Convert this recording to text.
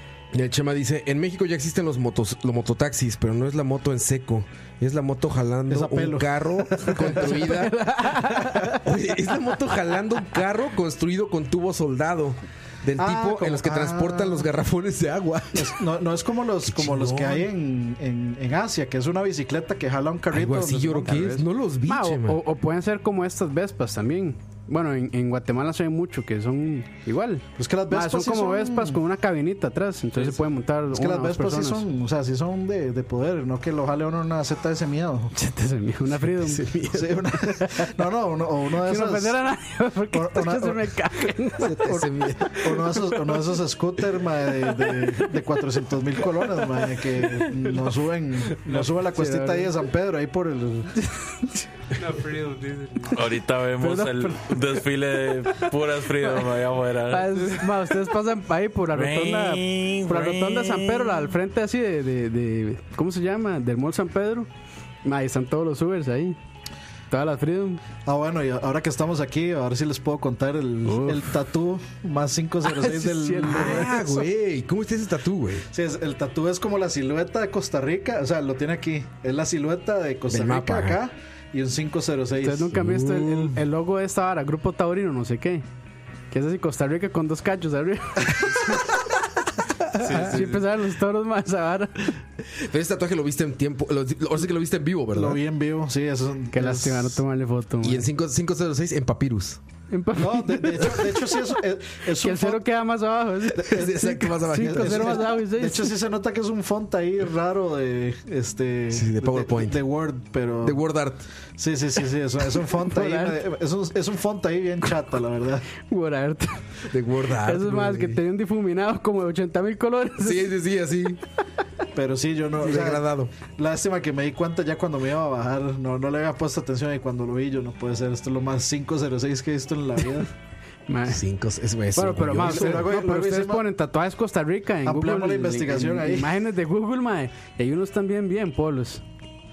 Y el Chema dice: En México ya existen los, motos, los mototaxis, pero no es la moto en seco. Es la moto Es a jalando un pelo. carro construida. Oye, es la moto jalando un carro construido con tubo soldado. Del Ah, tipo como- en los que ah. transportan los garrafones de agua. Es- no, no es como los como los que hay en, en- en Asia, que es una bicicleta que jala un carrito. Algo así, donde se yo creo monta. que es. No los vi, Ma, o, Chema. o- o pueden ser como estas Vespas también. Bueno, en, en Guatemala se ve mucho que son igual. Pues Es que las Ma, Vespas son sí como son- Vespas con una cabinita atrás, entonces se pueden montar Es que una las o dos Vespas sí personas. son, o sea, sí son de, de poder, no que lo jale uno en una Z de ese miedo. una Freedom. Sí, una- no, no, uno, o uno de Sin esos. ofender a nadie, porque Una- estos que se una- me caen. Uno de esos, uno de esos scooters ma, de, de, de 400 mil colones ma, que nos suben, nos suben la cuestita ahí de San Pedro, ahí por el. Ahorita vemos Perdón, el desfile de puras Freedom allá Ah, afuera. es- ma, ustedes pasan ahí por la rotonda Ring, por la ring. rotonda de San Pedro, la al frente así de, de- de- ¿cómo se llama? del Mall San Pedro. Ma, ahí están todos los Ubers ahí. Todas las Freedom. Ah, bueno, y ahora que estamos aquí, a ver si les puedo contar el, Uf. Ah, el tatú más 506 sí, del. sí, el- Ah, güey. ¿Cómo está ese tatú, güey? Sí, es- el tatú es como la silueta de Costa Rica, o sea, lo tiene aquí. Es la silueta de Costa Del Rica mapa, ajá. acá y un 506. Ustedes nunca han visto el, el- el logo de esta vara, Grupo Taurino, no sé qué. Que es así Costa Rica con dos cachos arriba. Siempre salen los toros más esa vara. Pero ese tatuaje lo viste en tiempo. Lo, lo- ahora sí que lo viste en vivo, ¿verdad? Lo vi en vivo, sí, eso es un- Qué es- lástima no tomarle foto. Y ma. en 5- 506 en Papyrus. Empate. No, de, de hecho, de hecho sí es, es, es que un el cero font- queda más abajo. es- Es- exacto, más abajo. Cinco, es- cero más abajo y de seis. hecho sí se nota que es un font ahí raro de este Sí, de PowerPoint. de, de Word, pero De Word Art. sí, sí, sí, sí, es, es un font ahí, Word medio- es un, es un font ahí bien chata, la verdad. Por arte. De Word Art. Eso es más güey. que tenían difuminado como de 80 mil colores. Sí, sí, sí, así. Pero sí, yo no. o sea, Degradado. lástima que me di cuenta ya cuando me iba a bajar. No, no le había puesto atención y cuando lo vi yo no puede ser. Esto es lo más 506 que he visto en la vida. Ma. Cinco, es Bueno, pero más, hice- ustedes, luego- no, pero luego ustedes hicimos- ponen tatuajes Costa Rica en Ampliamos la Google. en- investigación en ahí. Imágenes de Google, mae. Y hay unos también bien polos.